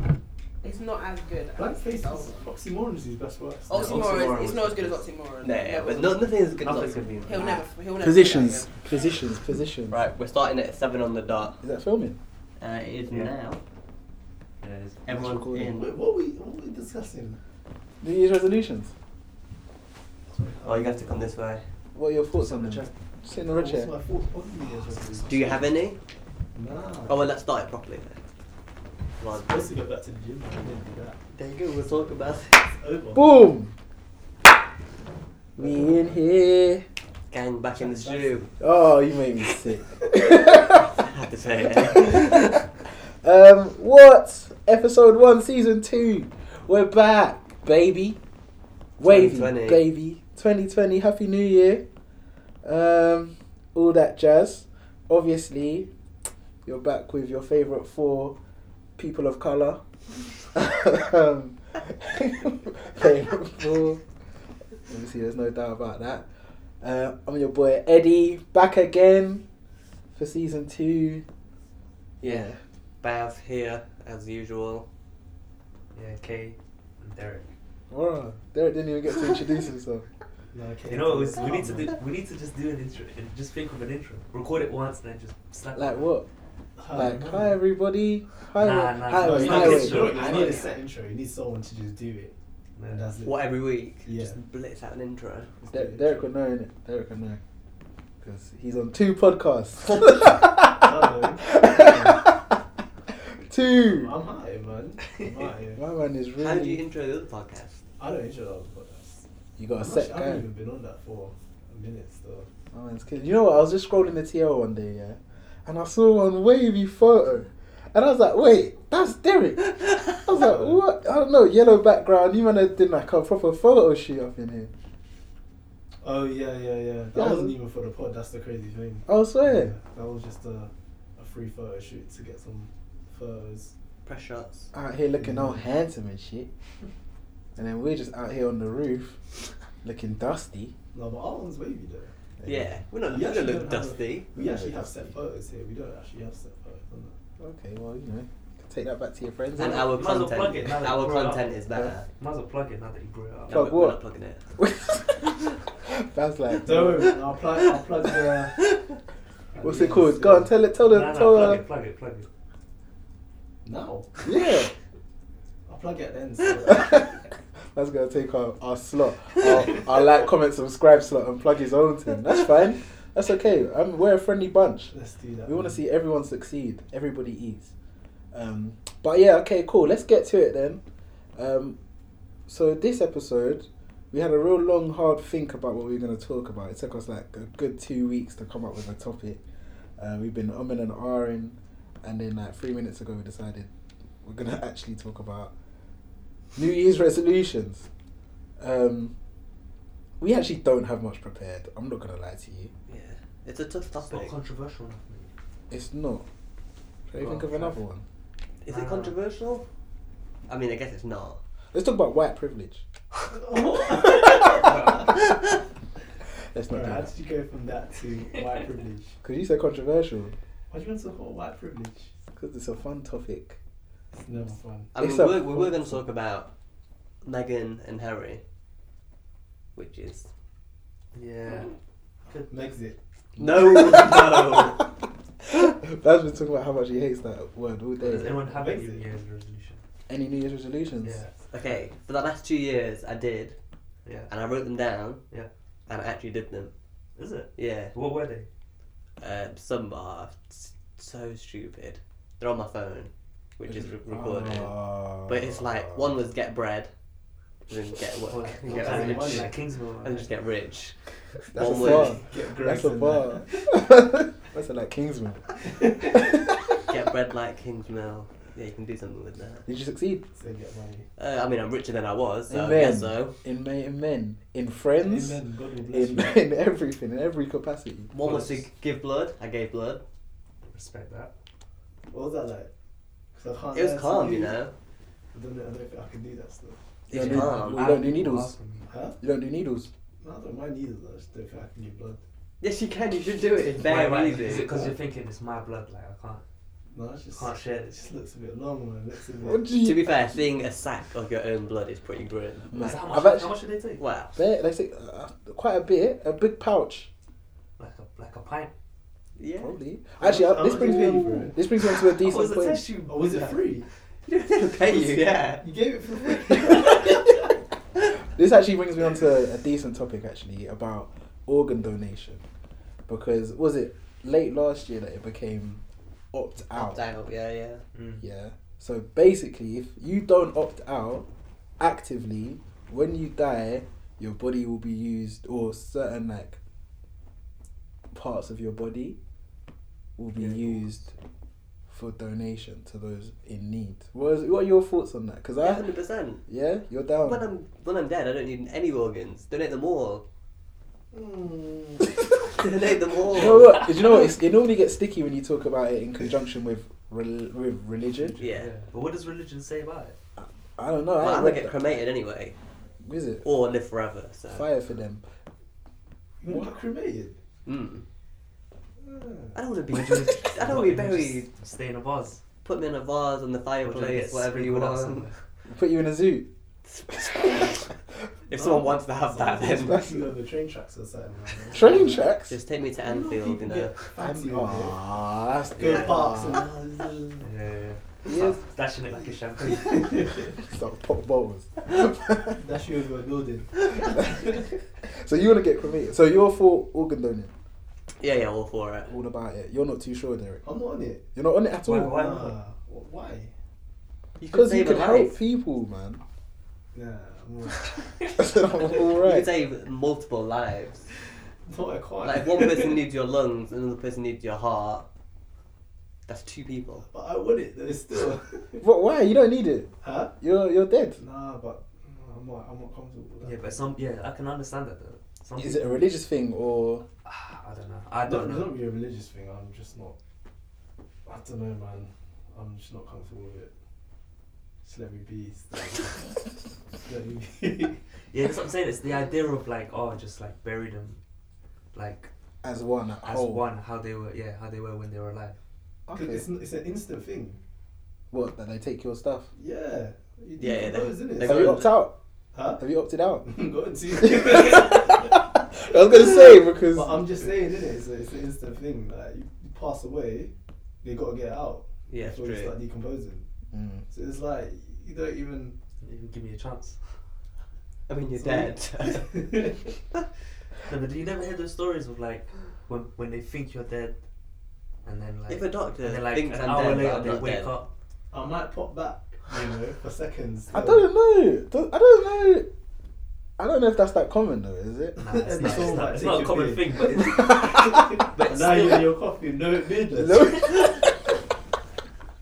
It's not as good. as- Blackface is Oxymoron is his best work. Oxymoron. It's not as good as Oxymoron. No, yeah, but no, Never. nothing is good. Nothing's Nothing's gonna be. in He'll it. never. He'll never. Positions. Positions. Positions. Right, we're starting at seven on the dot. Is that filming? Uh, it is Yeah. now. Yeah, it's- Everyone's recording. in. Wait, what were we, what were we discussing? New Year's resolutions. Oh, you have to come this way. What are your thoughts on them? Just- Sit in the red What's chair. my thoughts on New Year's resolutions? Do you have any? Nah. Oh, well, let's start it properly then. Come I'm on. supposed to go back to the gym, but I didn't do that. There you go, we'll talk about It's over. Boom! We in here. Gang back in the studio. Oh, you made me sick. I had to say it. Um, what? Episode one, season two. We're back, baby. Wavy, 2020. baby. 2020, happy new year. Um, all that jazz. Obviously, you're back with your favourite four people of colour. um, favourite four. Obviously, there's no doubt about that. Uh, I'm your boy Eddie, back again for season two. yeah, Baz here as usual. Yeah, Kay and Derek. Wow, Derek didn't even get to introduce himself. No, okay. You know, it was, we need to do, we need to just do an intro, and just think of an intro, record it once, and then just slap. Like it. what? Hi, Like man. hi everybody, hi Nah, nah, No, highway, you it's know, not highway. it's- good. you know, I need a Highway. set intro. You need someone to just do it. Yeah. And that's it. What, every week? Yeah. Just blitz out an intro. Der- Derek would know innit? Derek would know because he's on two podcasts. I'm two. high, man. I'm high. My man is really. How do you intro the other podcast? I don't intro those podcasts. You got a I'm set actually- I haven't guy. even been on that for a minute, so. Oh, My man's killing. You know what? I was just scrolling the TL one day, yeah, and I saw one wavy photo, And I was like, wait, that's Derek. I was like, what? I don't know, yellow background. You man did like a proper photo shoot up in here. Oh yeah, yeah, yeah. That Yeah. wasn't even for the pod. That's the crazy thing. I swear. Yeah, that was just a, a free photo shoot to get some photos. Press shots. Out here looking Mm. all handsome and shit. And then we're just out here on the roof looking dusty. No, but our one's wavy though. Yeah, we're not We going to actually don't look have- dusty. We actually have set photos here. We don't actually have set photos. On that. Okay, well, you know, take that back to your friends. And innit? our Might as well plug content, it now that you our brought it up. content is better. Might as well plug it now that you brought it up. Plug no, we're- we're what? not plugging it. That's like, Don't worry, I'll plug. I'll plug the. what's it called? Go on, tell it, tell No, them, no, tell uh, them. plug it, plug it, plug it. Now. Yeah. I'll plug it then. So. That's gonna take our, our slot, our, our like, comment, subscribe slot, and plug his own thing. That's fine. That's okay. i we're a friendly bunch. Let's do that. We want to then. see everyone succeed. Everybody eats. Um, but yeah, okay, cool. Let's get to it then. Um, so this episode, we had a real long, hard think about what we were going to talk about. It took us like a good two weeks to come up with a topic. Uh, we've been umming and ahhing, and then like three minutes ago, we decided we're going to actually talk about New Year's resolutions. Um, we actually don't have much prepared. I'm not going to lie to you. Yeah, it's a tough It's not topic. controversial enough, mate. It's not. Can you Go think on, of another one? Is No, it no. controversial? I mean, I guess it's not. Let's talk about white privilege. Let's not Alright, how do did you go from that to white privilege? Because you said controversial. Why do you want to talk about white privilege? Because it's a fun topic. It's never fun. I mean, It's we a- were, we were going to talk about Meghan and Harry, which is Yeah. Makes it. no, no. That's been talking about how much he hates that word all Does day. anyone have any Amazing. New Year's resolution? Any New Year's resolutions? Yeah. Okay, for the last two years, I did, Yeah. and I wrote them down. Yeah. and I actually did them. Is it? Yeah, What were they? um, some are s- so stupid. They're on my phone, which is re- recorded. Oh. But it's like one was get bread, and then get What- work, what get kind of rich, money? Like Kingsmill, right? and just get rich. That's one a bar. was Get That's Greg's a in bar. there. That's a, like Kingsman. get bread like Kingsmill. Yeah, you can do something with that. Did you succeed? Say get money. Uh, I mean, I'm richer than I was, so Amen. I guess so. In, ma- in men, in friends, Amen. God will bless in, you. in everything, in every capacity. One was to give blood. I gave blood. Respect that. What was that like? 'Cause I can't It was dance calm, with you know. I don't know. I don't think I can do that stuff. You don't, Yeah. do, Um, you don't do needles. Huh? You don't do needles. No, I don't mind either. I just don't think I can give blood. Yes, you can. You should do it. It's Why- very why- easy. Is it because you're thinking it's my blood? Like, I can't, No, it's just. can't share It this. just looks a bit long, man. It looks a What bit. do you? to be fair, seeing a sack of your own blood is pretty grim. Mate, how, I've much, how actually much did they take? Wow. they, they say uh, quite a bit, a big pouch Like a, like a pint. Yeah. probably. Actually, uh, How this much brings did they pay you for me it? this brings me on to a Oh, was decent it point. tissue? Oh, was it free? They didn't pay you. Yeah. You gave it for free. This actually brings me on to a decent topic actually about organ donation, because was it late last year that it became opt out? Opt out. Yeah, yeah. Mm. Yeah. So basically, if you don't opt out actively, when you die, your body will be used, or certain like parts of your body will be Yeah. used for donation to those in need. What, is, what are your thoughts on that? Because I, Hundred percent. yeah, you're down. When I'm when I'm dead, I don't need any organs. Donate them all. Mm. Donate them all. you know what? Do you know what? It's, it normally gets sticky when you talk about it in conjunction with rel- with religion. Yeah. But what does religion say about it? I don't know. Well, I haven't I'm gonna read get that. cremated anyway, Is it or live forever. So. fire for them? You want to get cremated? Mm. Ah. I don't want to be. Would you- I don't what, want to be you just buried. Stay in a vase. Put me in a vase on the Or do get fireplace, whatever you sprinkled out want. somewhere? Put you in a zoo. If someone wants to have that, then you know the train tracks or something. man. Train tracks. just um, take me to You know, Anfield, you people know. get And- fancy with it. Aw, that's Go good. parks and Yeah, yeah, yeah. Yes. Start Dashing it like a champagne. Stop pop bottles. that's your your building. so you want to get cremated. So you're for organ donation. Yeah, yeah, all for it. All about it. You're not too sure, Derek. I'm not on it. You're not on it at Why- all. why not? Nah, wh- why? You could Because you save a can help life. people, man. Nah, I'm all right. all You could right. save multiple lives. not a choir. Like if one person needs your lungs, another person needs your heart. That's two people. But I would it. There's still. What? Why? You don't need it. huh? You're you're dead. Nah, but no, I'm not. I'm not comfortable with that. Yeah, but some. Yeah, I can understand that though. Some Is it a people- religious thing or? Ah, I don't know. I No, don't It's know. not really a religious thing. I'm just not. I don't know, man. I'm just not comfortable with it. Just let me be. Just let me be. Yeah, that's what I'm saying. It's the idea of like, oh, just like bury them, like As one. At as Oh. whole. one. How they were. Yeah, how they were when they were alive. Okay. It's, n- it's an instant thing. What? That they take your stuff. Yeah. You do Yeah, yeah, they- propose, innit? they Have you go- opted out? Huh? Have you opted out? Go and see. I was gonna say because. But uh, I'm just saying, innit? It's, a, it's an instant thing. Like you, you pass away, they gotta get it out Yeah, it's before you true. start decomposing. Mm. So it's like you don't even. You give me a chance. I mean, you're so- dead. No, but do you never hear those stories of like when when they think you're dead, and then like If a doctor and then, like thinks an I'm hour dead, but later I'm they not wake dead. up. I might pop back, you know, for seconds. um, I don't know. Do- I don't know. I don't know if that's that common though, is it? Nah, it's And not. it's all It's not, like it's not a take common your thing, pill. but it's, but now you're in your coffee, no business.